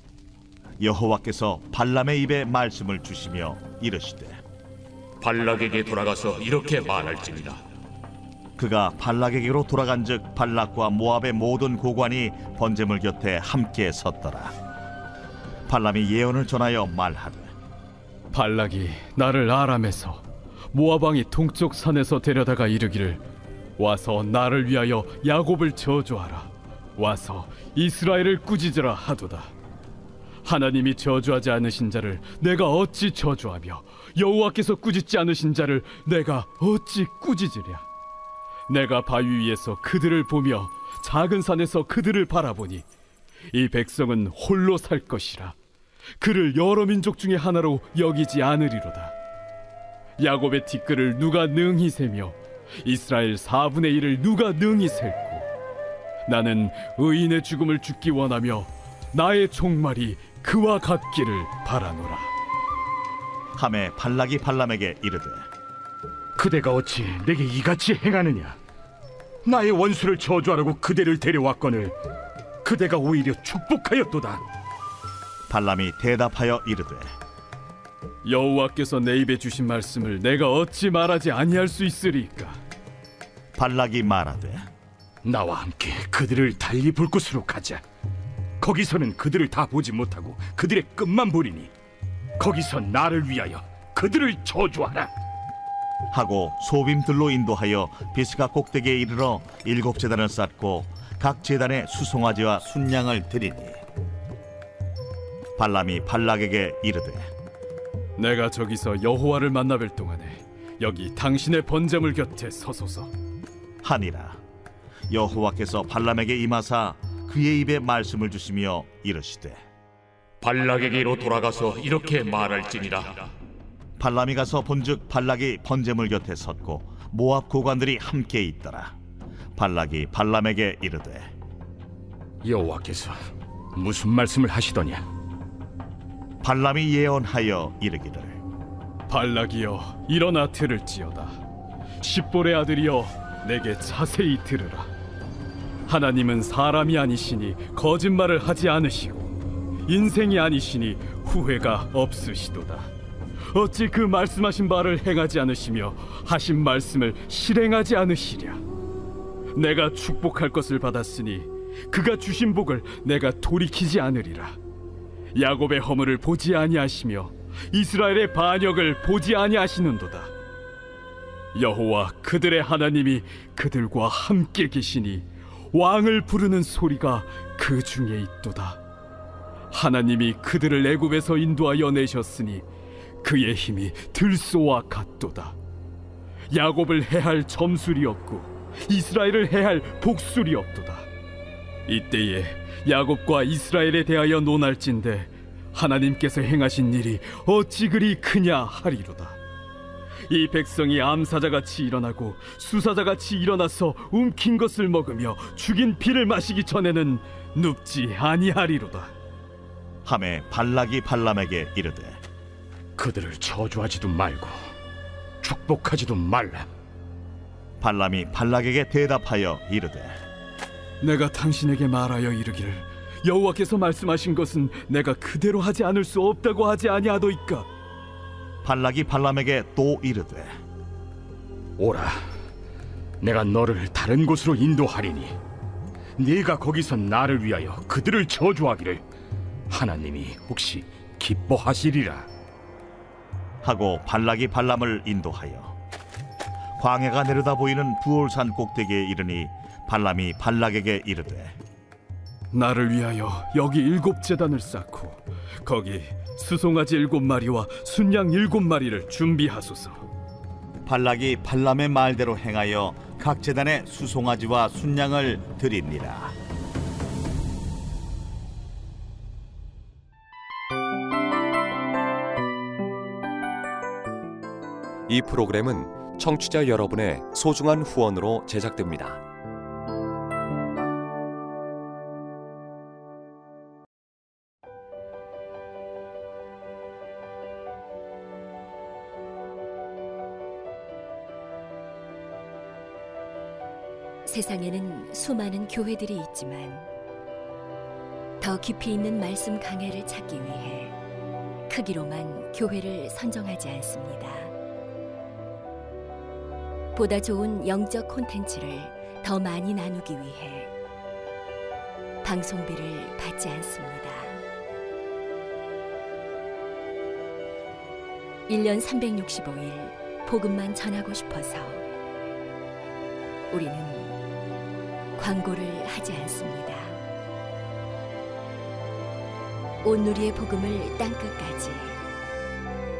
여호와께서 발람의 입에 말씀을 주시며 이르시되 발락에게 돌아가서 이렇게 말할지니라. 그가 발락에게로 돌아간즉 발락과 모압의 모든 고관이 번제물 곁에 함께 섰더라. 발람이 예언을 전하여 말하되 발락이 나를 아람에서 모압 왕이 동쪽 산에서 데려다가 이르기를 와서 나를 위하여 야곱을 저주하라. 와서 이스라엘을 꾸짖으라 하도다. 하나님이 저주하지 않으신 자를 내가 어찌 저주하며 여호와께서 꾸짖지 않으신 자를 내가 어찌 꾸짖으랴? 내가 바위 위에서 그들을 보며 작은 산에서 그들을 바라보니 이 백성은 홀로 살 것이라 그를 여러 민족 중에 하나로 여기지 않으리로다. 야곱의 티끌을 누가 능히 세며 이스라엘 4분의 1을 누가 능히 셀고 나는 의인의 죽음을 죽기 원하며 나의 종말이 그와 같기를 바라노라. 함에 발락이 발람에게 이르되 그대가 어찌 내게 이같이 행하느냐? 나의 원수를 저주하라고 그대를 데려왔거늘 그대가 오히려 축복하였도다. 발람이 대답하여 이르되 여호와께서 내 입에 주신 말씀을 내가 어찌 말하지 아니할 수 있으리까? 발락이 말하되 나와 함께 그들을 달리 볼 곳으로 가자. 거기서는 그들을 다 보지 못하고 그들의 끝만 보리니 거기서 나를 위하여 그들을 저주하라. 하고 소빔들로 인도하여 비스가 꼭대기에 이르러 일곱 제단을 쌓고 각 제단에 수송아지와 순양을 드리니 발람이 발락에게 이르되 내가 저기서 여호와를 만나뵐 동안에 여기 당신의 번제물 곁에 서소서. 하니라 여호와께서 발람에게 임하사 그의 입에 말씀을 주시며 이르시되 발락에게로 돌아가서 이렇게 말할지니라 발람이 가서 본즉 발락이 번제물 곁에 섰고 모압 고관들이 함께 있더라 발락이 발람에게 이르되 여호와께서 무슨 말씀을 하시더냐? 발람이 예언하여 이르기를. 발락이여 일어나 들을지어다. 십볼의 아들이여 내게 자세히 들으라. 하나님은 사람이 아니시니 거짓말을 하지 않으시고 인생이 아니시니 후회가 없으시도다. 어찌 그 말씀하신 바를 행하지 않으시며 하신 말씀을 실행하지 않으시랴? 내가 축복할 것을 받았으니 그가 주신 복을 내가 돌이키지 않으리라 야곱의 허물을 보지 아니하시며 이스라엘의 반역을 보지 아니하시는도다. 여호와 그들의 하나님이 그들과 함께 계시니 왕을 부르는 소리가 그 중에 있도다. 하나님이 그들을 애굽에서 인도하여 내셨으니 그의 힘이 들소와 같도다. 야곱을 해할 점술이 없고 이스라엘을 해할 복술이 없도다. 이때에 야곱과 이스라엘에 대하여 논할진대 하나님께서 행하신 일이 어찌 그리 크냐 하리로다. 이 백성이 암사자같이 일어나고 수사자같이 일어나서 움킨 것을 먹으며 죽인 피를 마시기 전에는 눕지 아니하리로다. 함에 발락이 발람에게 이르되 그들을 저주하지도 말고 축복하지도 말라. 발람이 발락에게 대답하여 이르되 내가 당신에게 말하여 이르기를 여호와께서 말씀하신 것은 내가 그대로 하지 않을 수 없다고 하지 아니하도이까? 발락이 발람에게 또 이르되 오라 내가 너를 다른 곳으로 인도하리니 네가 거기서 나를 위하여 그들을 저주하기를 하나님이 혹시 기뻐하시리라. 하고 발락이 발람을 인도하여 광해가 내려다 보이는 부올산 꼭대기에 이르니 발람이 발락에게 이르되 나를 위하여 여기 일곱 재단을 쌓고 거기 수송아지 일곱 마리와 순양 일곱 마리를 준비하소서 발락이 발람의 말대로 행하여 각 재단에 수송아지와 순양을 드립니다. 이 프로그램은 청취자 여러분의 소중한 후원으로 제작됩니다. 세상에는 수많은 교회들이 있지만 더 깊이 있는 말씀 강해를 찾기 위해 크기로만 교회를 선정하지 않습니다. 보다 좋은 영적 콘텐츠를 더 많이 나누기 위해 방송비를 받지 않습니다. 1년 365일 복음만 전하고 싶어서 우리는 광고를 하지 않습니다. 온누리의 복음을 땅끝까지